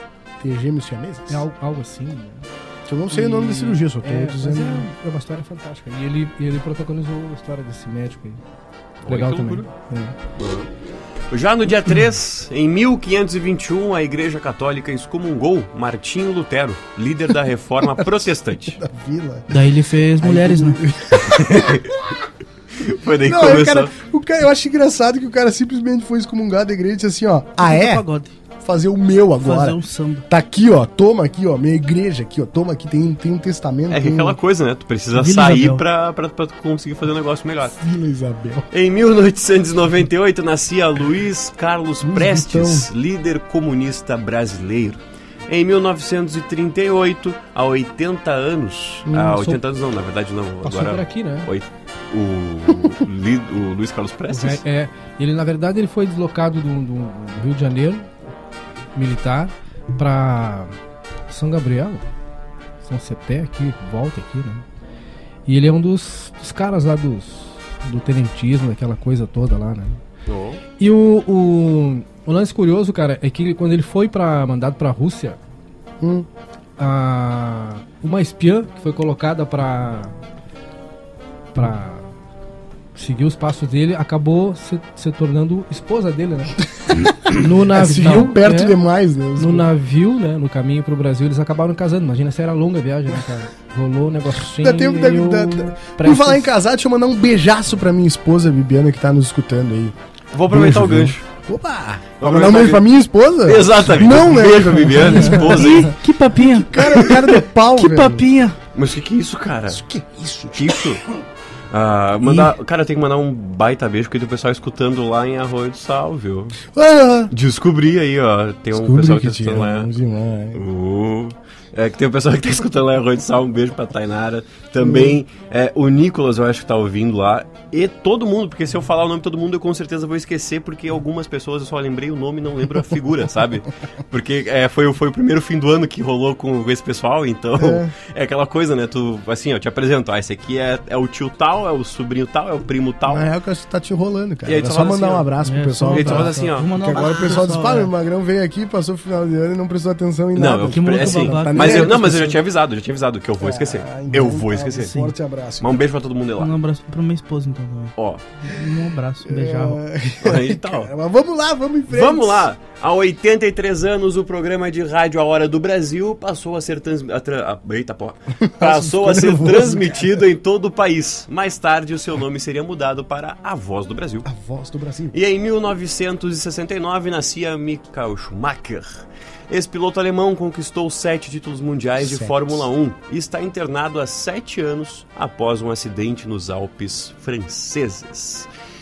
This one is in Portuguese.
Tem gêmeos chineses? É algo, algo assim, né? Eu não sei o nome da cirurgia, só tô é, mas dizendo. é, é uma história fantástica. E ele, e ele protagonizou a história desse médico aí. Olha Legal que também. loucura. É. Já no dia 3, em 1521, a Igreja Católica excomungou Martinho Lutero, líder da reforma protestante. Da vila. Daí ele fez mulheres, né? Foi daí que Não, aí é o começou. cara, o cara- eu acho engraçado que o cara simplesmente foi excomungado da igreja e disse assim, ó, ah é? Pagode. Fazer o meu agora. Fazer um samba. Tá aqui, ó, toma aqui, ó, minha igreja aqui, ó, toma aqui, tem, tem um testamento. É que tem aquela coisa, né? Tu precisa Vila sair Isabel. pra, pra, pra tu conseguir fazer um negócio melhor. Vila Isabel. Em 1898 nascia Luiz Carlos Luiz Prestes, líder comunista brasileiro. Em 1938, há 80 anos. Hum, ah, sou- 80 anos não, na verdade não. Passou por agora. aqui, né? Oi, o, Li- o Luiz Carlos Prestes? É, é, ele na verdade ele foi deslocado do, do Rio de Janeiro militar pra São Gabriel, São Cepé aqui, volta aqui, né? E ele é um dos, dos caras lá dos do tenentismo, daquela coisa toda lá, né? Oh. E o, o, o lance curioso, cara, é que ele- quando ele foi para mandado pra Rússia, Hum. a- uma espiã que foi colocada pra para seguir os passos dele acabou se, se tornando esposa dele, né? no É, se viu perto é, demais, né? no navio, né? No caminho pro Brasil, eles acabaram casando. Imagina se era longa a viagem, né, cara? Rolou um negocinho. Dá tempo da- e o da- da- Por Prestes- falar em casar, deixa eu mandar um beijaço pra minha esposa, Bibiana, que tá nos escutando aí. Vou aproveitar Beijo, o gancho. Opa! Vai Vou mandar um aproveitar beijo pra minha esposa? Exatamente. Não, né? Beijo, Bibiana, esposa. hein? Ih, que papinha. Cara, o cara do pau, Que velho. papinha. Mas o que, que é isso, cara? Que isso? Que isso? Ah, mandar, cara, tem que mandar um baita beijo porque tem o pessoal escutando lá em Arroio do Sal, viu? Ah, Descobri aí, ó. Tem um descobri pessoal que que, tá escutando lá. tiramos demais. Uh, é que tem um pessoal que tá escutando lá em Arroio do Sal. Um beijo pra Tainara. Também é, o Nicolas, eu acho que tá ouvindo lá. E todo mundo, porque se eu falar o nome de todo mundo, eu com certeza vou esquecer, porque algumas pessoas eu só lembrei o nome e não lembro a figura, sabe? Porque é, foi, o- foi o primeiro fim do ano que rolou com esse pessoal, então é, aquela coisa, né? Tu, assim, eu te apresento, ah, esse aqui é, é o tio tal, é o sobrinho tal, é o primo tal. Na real que eu acho que tá te enrolando, cara. E aí Era tu só fala mandar assim, um ó. abraço pro É, pessoal. só- Ele só tá? fala assim, ó. Vou mandar um Porque agora o abraço pessoal pro diz, pá, né? o Magrão veio aqui, passou o final de ano e não prestou atenção em Não, nada. eu- Que moleque assim, babaca. tá Mas eu, não, mas eu já pessoas. tinha avisado, já tinha avisado que eu vou esquecer. Ah, eu então vou tá, esquecer. Um forte abraço. Mas um beijo pra todo mundo aí Um lá. abraço pra minha esposa, então, também. Ó, Um abraço, um beijão. aí tá, ó. Cara, mas vamos lá, vamos em frente. Vamos lá! Há 83 anos, o programa de rádio A Hora do Brasil passou a ser, trans... a tra- a- Eita, porra. Passou a ser nervoso, transmitido em todo o país. Mais tarde, o seu nome seria mudado para A Voz do Brasil. A voz do Brasil. E em 1969 nascia Michael Schumacher. Esse piloto alemão conquistou sete títulos mundiais de Sete. Fórmula 1 e está internado há sete anos após um acidente nos Alpes franceses.